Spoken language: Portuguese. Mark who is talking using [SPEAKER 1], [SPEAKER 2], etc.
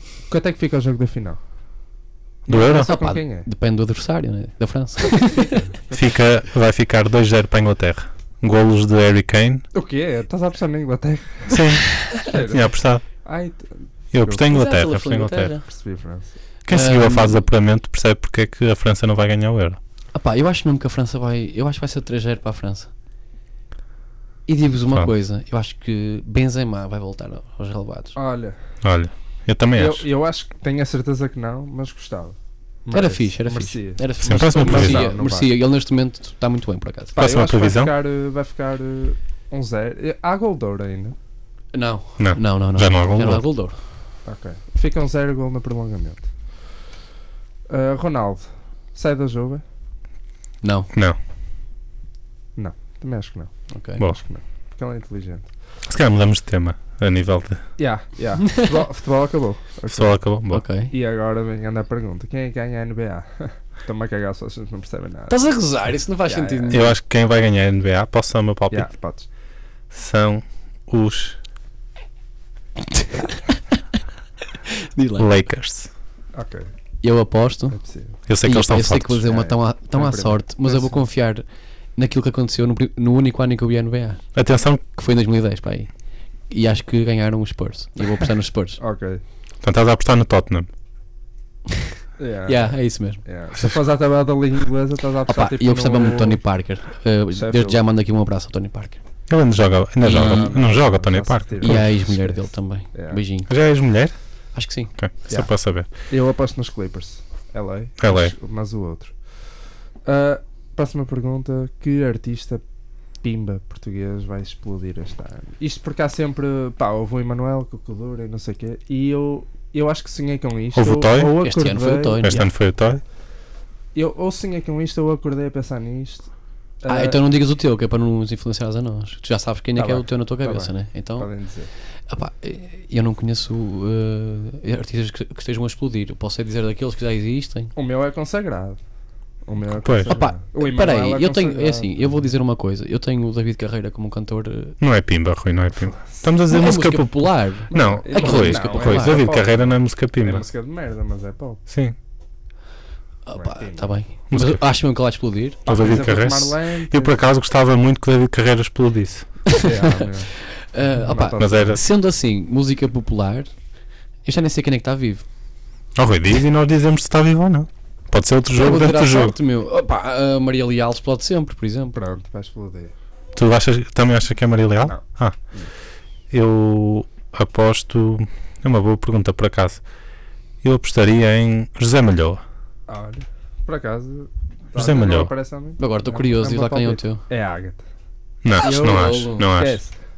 [SPEAKER 1] Quanto é que fica o jogo da final?
[SPEAKER 2] Do Euro
[SPEAKER 1] Só com
[SPEAKER 3] Opa,
[SPEAKER 1] quem é?
[SPEAKER 3] Depende do adversário, né? da França.
[SPEAKER 2] fica, vai ficar 2-0 para a Inglaterra. Golos de Harry Kane.
[SPEAKER 1] O quê? Estás a apostar na Inglaterra?
[SPEAKER 2] É, Sim, tinha apostado.
[SPEAKER 1] Ai, t-
[SPEAKER 2] Eu apostei em Inglaterra.
[SPEAKER 3] Exato,
[SPEAKER 2] Apostei em Inglaterra.
[SPEAKER 1] percebi, França.
[SPEAKER 2] Quem seguiu a
[SPEAKER 3] Um,
[SPEAKER 2] fase de apuramento percebe porque é que a França não vai ganhar o Euro.
[SPEAKER 3] Opa, Ah eu acho mesmo que a França vai. Eu acho que vai ser 3-0 para a França. E digo-vos uma
[SPEAKER 2] Pronto.
[SPEAKER 3] coisa, eu acho que Benzema vai voltar ao- aos relevados.
[SPEAKER 1] Olha,
[SPEAKER 2] Olha, eu também
[SPEAKER 1] eu,
[SPEAKER 2] acho.
[SPEAKER 1] eu acho que tenho a certeza que não, mas gostava.
[SPEAKER 3] Era
[SPEAKER 1] Merece,
[SPEAKER 3] fixe, era
[SPEAKER 1] merecia.
[SPEAKER 3] fixe. Era fixe.
[SPEAKER 2] Sim, parece uma previsão,
[SPEAKER 3] merecia,
[SPEAKER 1] não
[SPEAKER 3] merecia. Ele neste momento está muito bem, por acaso.
[SPEAKER 1] Pá, eu
[SPEAKER 2] Próxima
[SPEAKER 1] acho que
[SPEAKER 2] previsão?
[SPEAKER 1] Vai ficar, eh, vai ficar eh, um zero. Eh, Há gol de ouro ainda.
[SPEAKER 3] Não,
[SPEAKER 2] Não.
[SPEAKER 3] não, não. não.
[SPEAKER 2] Ah. Já não há gol
[SPEAKER 3] Já não há
[SPEAKER 2] de
[SPEAKER 3] gol de ouro.
[SPEAKER 1] Ok. Fica um zero gol no prolongamento. Eh, Ronaldo, sai da Juve?
[SPEAKER 3] Não,
[SPEAKER 2] Não.
[SPEAKER 1] Também acho que não.
[SPEAKER 3] ok.
[SPEAKER 2] Bom,
[SPEAKER 1] Acho que não. Porque ele é inteligente.
[SPEAKER 2] se calhar mudamos de tema a nível de.
[SPEAKER 1] Yeah, yeah. futebol, futebol acabou. Ok.
[SPEAKER 2] Pessoal, acabou. Bom,
[SPEAKER 3] Ok.
[SPEAKER 1] E agora vem a pergunta: quem é que ganha a NBA? Estão-me a cagar, só vocês não percebem nada.
[SPEAKER 3] Estás a gozar, isso não faz
[SPEAKER 1] Yeah,
[SPEAKER 3] sentido
[SPEAKER 2] Eu acho que quem vai ganhar a NBA, posso dar o meu palpite?
[SPEAKER 1] Yeah, podes.
[SPEAKER 2] São os
[SPEAKER 3] nenhum. Diz lá.
[SPEAKER 2] Lakers.
[SPEAKER 1] Ok,
[SPEAKER 3] Eu aposto.
[SPEAKER 1] é possível.
[SPEAKER 2] Eu sei
[SPEAKER 3] Ih,
[SPEAKER 2] que eles
[SPEAKER 3] pá,
[SPEAKER 2] estão
[SPEAKER 3] eu sei que vou
[SPEAKER 2] fortes.
[SPEAKER 3] dizer uma
[SPEAKER 1] É,
[SPEAKER 3] tão à, tão à
[SPEAKER 1] sempre.
[SPEAKER 3] sorte, mas eu vou
[SPEAKER 1] Pensa.
[SPEAKER 3] confiar naquilo que aconteceu no, pri- no único ano em que eu vi a NBA,
[SPEAKER 2] Atenção,
[SPEAKER 3] que foi em 2010, para aí. E acho que ganharam os Spurs. E eu vou apostar nos Spurs.
[SPEAKER 1] Ok.
[SPEAKER 2] então estás a apostar no Tottenham.
[SPEAKER 1] Yeah.
[SPEAKER 3] yeah, é isso mesmo.
[SPEAKER 1] yeah. Se fores à tabela da língua inglesa, estás a apostar
[SPEAKER 3] Opa,
[SPEAKER 1] tipo
[SPEAKER 3] e eu
[SPEAKER 1] no- é
[SPEAKER 3] gostava muito do Tony Parker. Uh,
[SPEAKER 1] Sheffield.
[SPEAKER 3] desde já mando aqui um abraço ao Tony Parker.
[SPEAKER 2] Ele ainda joga, ainda
[SPEAKER 3] E-
[SPEAKER 2] joga,
[SPEAKER 3] Não,
[SPEAKER 2] não joga o Tony
[SPEAKER 1] não se
[SPEAKER 2] Parker.
[SPEAKER 1] retira.
[SPEAKER 3] E a
[SPEAKER 1] Pois,
[SPEAKER 3] ex-mulher
[SPEAKER 1] esquece.
[SPEAKER 3] dele tá. também.
[SPEAKER 1] Tipo, Yeah.
[SPEAKER 3] Beijinho.
[SPEAKER 2] Já és mulher?
[SPEAKER 3] Acho que sim.
[SPEAKER 2] Ok, só
[SPEAKER 1] Yeah.
[SPEAKER 2] para saber.
[SPEAKER 1] Eu aposto nos Clippers. LA.
[SPEAKER 2] LA.
[SPEAKER 1] Mas, mas o outro. Ah, próxima pergunta: que artista pimba português vai explodir este ano? Isto porque há sempre. Pá, houve um o Emanuel, Cocodura e não sei o quê. E eu. Eu acho que sonhei com isto.
[SPEAKER 2] Houve o
[SPEAKER 1] ou-
[SPEAKER 2] Toy?
[SPEAKER 1] ou
[SPEAKER 3] Este ano foi o
[SPEAKER 1] acordei-
[SPEAKER 3] Toy.
[SPEAKER 2] Este ano foi o Toy.
[SPEAKER 1] Eu ou sonhei com isto, ou acordei a pensar nisto,
[SPEAKER 3] Ah,
[SPEAKER 1] Eh,
[SPEAKER 3] então não digas o teu, que é para não nos influenciares a nós. Tu já sabes quem é
[SPEAKER 1] Tá
[SPEAKER 3] que é
[SPEAKER 1] bem,
[SPEAKER 3] o teu na tua
[SPEAKER 1] tá
[SPEAKER 3] cabeça, né? Então,
[SPEAKER 1] Podem dizer.
[SPEAKER 3] Ah pá, eh, eu não conheço eh, artistas que, que estejam a explodir. Eu posso é dizer daqueles que já existem.
[SPEAKER 1] O meu é consagrado. O meu é
[SPEAKER 2] Pois.
[SPEAKER 1] consagrado. O
[SPEAKER 3] Espera
[SPEAKER 1] Emanuel
[SPEAKER 3] aí,
[SPEAKER 1] é
[SPEAKER 3] eu tenho. É
[SPEAKER 1] consagrado.
[SPEAKER 3] assim, eu vou dizer uma coisa. Eu tenho o David Carreira como um cantor. eh,
[SPEAKER 2] Não é pimba, Rui, não é pimba. Estamos a
[SPEAKER 3] Mas é
[SPEAKER 2] dizer música.
[SPEAKER 3] música
[SPEAKER 2] pop.
[SPEAKER 3] popular.
[SPEAKER 2] Não,
[SPEAKER 1] Mas é
[SPEAKER 2] Rui,
[SPEAKER 1] música
[SPEAKER 2] Rui,
[SPEAKER 1] popular.
[SPEAKER 2] David
[SPEAKER 1] É pop.
[SPEAKER 2] Carreira não é música
[SPEAKER 1] É
[SPEAKER 2] pimba.
[SPEAKER 1] música de merda, mas é pop.
[SPEAKER 2] Sim.
[SPEAKER 3] Ah
[SPEAKER 1] Não é
[SPEAKER 3] pá,
[SPEAKER 1] pimba.
[SPEAKER 3] tá bem. Mas
[SPEAKER 2] Música.
[SPEAKER 3] acho mesmo que ela vai explodir.
[SPEAKER 2] O
[SPEAKER 1] é
[SPEAKER 2] David Carreira. Eu por acaso gostava muito que o David Carreira explodisse.
[SPEAKER 3] Ah, ah pá,
[SPEAKER 1] Não,
[SPEAKER 2] Mas era.
[SPEAKER 3] sendo assim, música popular, eu já nem sei quem é que está vivo.
[SPEAKER 2] Ó Oh, Rui, diz e nós dizemos se está vivo ou não. Pode ser outro
[SPEAKER 3] Eu
[SPEAKER 2] jogo
[SPEAKER 3] vou tirar
[SPEAKER 2] dentro do jogo.
[SPEAKER 3] sorte, meu. Ah pá, a Maria Leal explode sempre, por exemplo.
[SPEAKER 1] Pronto, vai explodir.
[SPEAKER 2] Tu achas, também achas que é Maria Leal?
[SPEAKER 1] Não.
[SPEAKER 2] Ah. Eu aposto. É uma boa pergunta, por acaso. Eu apostaria em José Malhoa.
[SPEAKER 1] Olha, por acaso.
[SPEAKER 2] José
[SPEAKER 1] olha, não
[SPEAKER 2] Malhou.
[SPEAKER 1] aparece a mim.
[SPEAKER 3] Agora estou
[SPEAKER 1] Não,
[SPEAKER 3] curioso,
[SPEAKER 1] não
[SPEAKER 3] diz
[SPEAKER 1] vou
[SPEAKER 3] lá quem é o
[SPEAKER 1] palpitar.
[SPEAKER 3] teu.
[SPEAKER 1] É a Agatha.
[SPEAKER 2] Não,
[SPEAKER 3] Eu-
[SPEAKER 2] não
[SPEAKER 3] eu-
[SPEAKER 2] acho. Não acho.
[SPEAKER 1] Esquece.